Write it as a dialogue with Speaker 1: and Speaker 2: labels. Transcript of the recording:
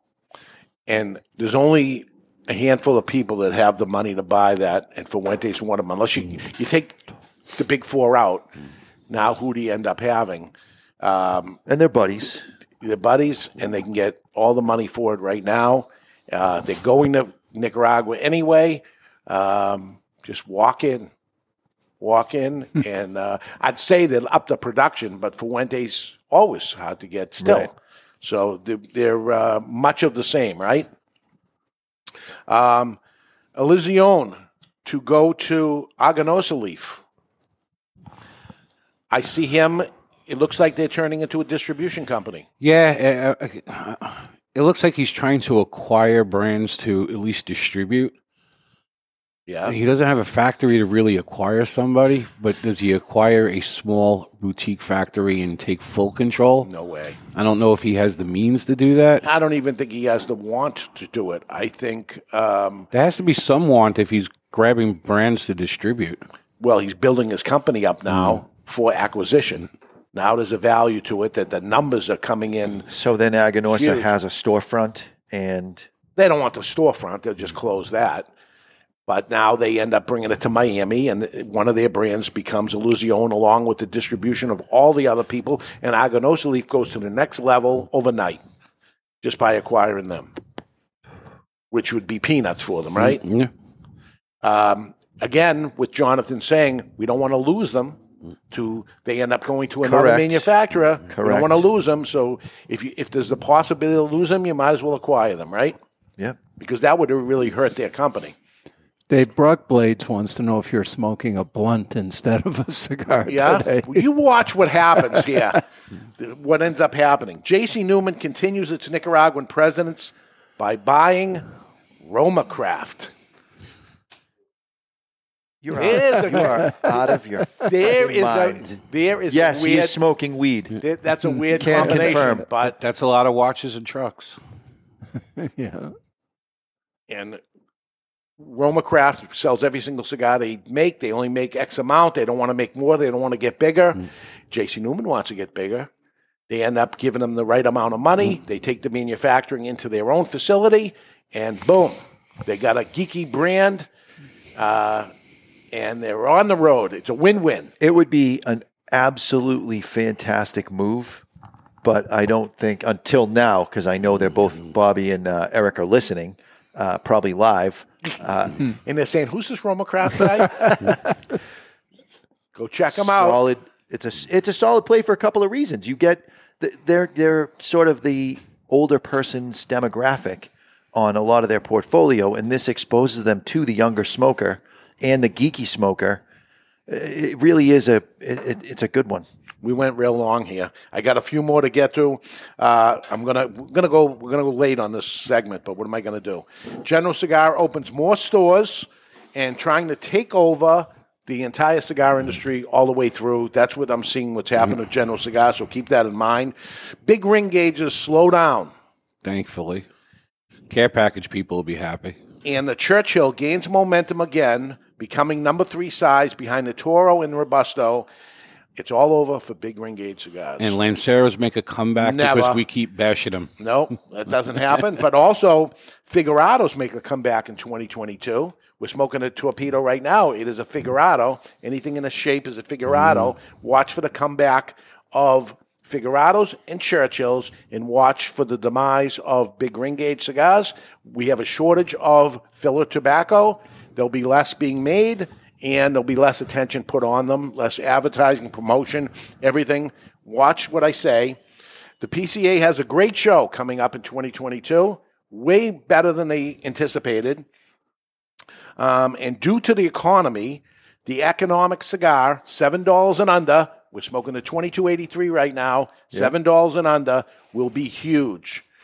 Speaker 1: and there's only a handful of people that have the money to buy that, and Fuentes one of them. Unless you you take the big four out, now who do you end up having? Um,
Speaker 2: and they're buddies.
Speaker 1: They're buddies, and they can get all the money for it right now. Uh, they're going to Nicaragua anyway. Um, just walk in, walk in, and uh, I'd say they'll up the production, but Fuentes always hard to get still.
Speaker 2: Right.
Speaker 1: So they're, uh, much of the same, right? Um, Illusione to go to Aganorsa Leaf. I see him. It looks like they're turning into a distribution company.
Speaker 3: Yeah, uh, uh, it looks like he's trying to acquire brands to at least distribute.
Speaker 1: Yeah.
Speaker 3: He doesn't have a factory to really acquire somebody, but does he acquire a small boutique factory and take full control?
Speaker 1: No way.
Speaker 3: I don't know if he has the means to do that.
Speaker 1: I don't even think he has the want to do it. I think, um,
Speaker 3: There has to be some want if he's grabbing brands to distribute.
Speaker 1: well, he's building his company up now for acquisition. Now there's a value to it that the numbers are coming in.
Speaker 2: So then Aganorsa
Speaker 1: Huge.
Speaker 2: has a storefront and
Speaker 1: They don't want the storefront; they'll just close that. But now they end up bringing it to Miami, and one of their brands becomes Illusione, along with the distribution of all the other people. And Aganorsa Leaf goes to the next level overnight just by acquiring them, which would be peanuts for them, right?
Speaker 3: Yeah.
Speaker 1: Um, again, with Jonathan saying we don't want to lose them. To they end up going to another
Speaker 2: Correct.
Speaker 1: manufacturer. We
Speaker 2: Correct.
Speaker 1: don't want to lose them. So if you if there's the possibility to lose them, you might as well acquire them, right?
Speaker 2: Yep.
Speaker 1: Because that would really hurt their company.
Speaker 4: Dave Brock Blades wants to know if you're smoking a blunt instead of a cigar
Speaker 1: Yeah,
Speaker 4: today.
Speaker 1: you watch what happens yeah. what ends up happening? J.C. Newman continues its Nicaraguan presence by buying Roma Craft.
Speaker 2: You're
Speaker 1: There's
Speaker 2: out,
Speaker 1: a-
Speaker 2: you are out of your
Speaker 1: There is
Speaker 2: mind.
Speaker 1: a there is
Speaker 2: yes,
Speaker 1: a
Speaker 2: he is smoking weed.
Speaker 1: there- That's a weird
Speaker 2: Can't
Speaker 1: combination,
Speaker 2: confirm.
Speaker 1: but
Speaker 3: That's a lot of watches and trucks.
Speaker 4: yeah.
Speaker 1: and Roma Craft sells every single cigar they make. They only make X amount. They don't want to make more. They don't want to get bigger. J.C. Newman wants to get bigger. They end up giving them the right amount of money. They take the manufacturing into their own facility, and boom, they got a geeky brand, uh, and they're on the road. It's a win-win.
Speaker 2: It would be an absolutely fantastic move, but I don't think until now, because I know they're both Bobby and uh, Eric are listening, uh, probably live. Uh,
Speaker 1: And they're saying, "Who's this Roma Craft guy?" Go check them out.
Speaker 2: It's a it's a solid play for a couple of reasons. You get the, they're they're sort of the older person's demographic on a lot of their portfolio, and this exposes them to the younger smoker and the geeky smoker. It really is a it, it, it's a good one.
Speaker 1: We went real long here. I got a few more to get to. Uh, I'm gonna we're gonna go we're gonna go late on this segment, but what am I gonna do? General Cigar opens more stores and trying to take over the entire cigar industry all the way through. That's what I'm seeing. What's happening with General Cigar. So keep that in mind. Big ring gauges slow down,
Speaker 3: Thankfully, care package people will be happy.
Speaker 1: and the Churchill gains momentum again, becoming number three size behind the Toro and Robusto. It's all over for big ring gauge cigars.
Speaker 3: And Lanceros make a comeback because we keep bashing them.
Speaker 1: No, that doesn't happen. but also, Figurados make a comeback in 2022. We're smoking a torpedo right now. It is a Figurado. Anything in a shape is a Figurado. Mm. Watch for the comeback of Figurados and Churchills, and watch for the demise of big ring gauge cigars. We have a shortage of filler tobacco. There'll be less being made, and there'll be less attention put on them, less advertising, promotion, everything. Watch what I say. The PCA has a great show coming up in 2022, way better than they anticipated. Um, and due to the economy, the economic cigar, seven dollars and under, we're smoking the 2283 right now, seven dollars and under will be huge,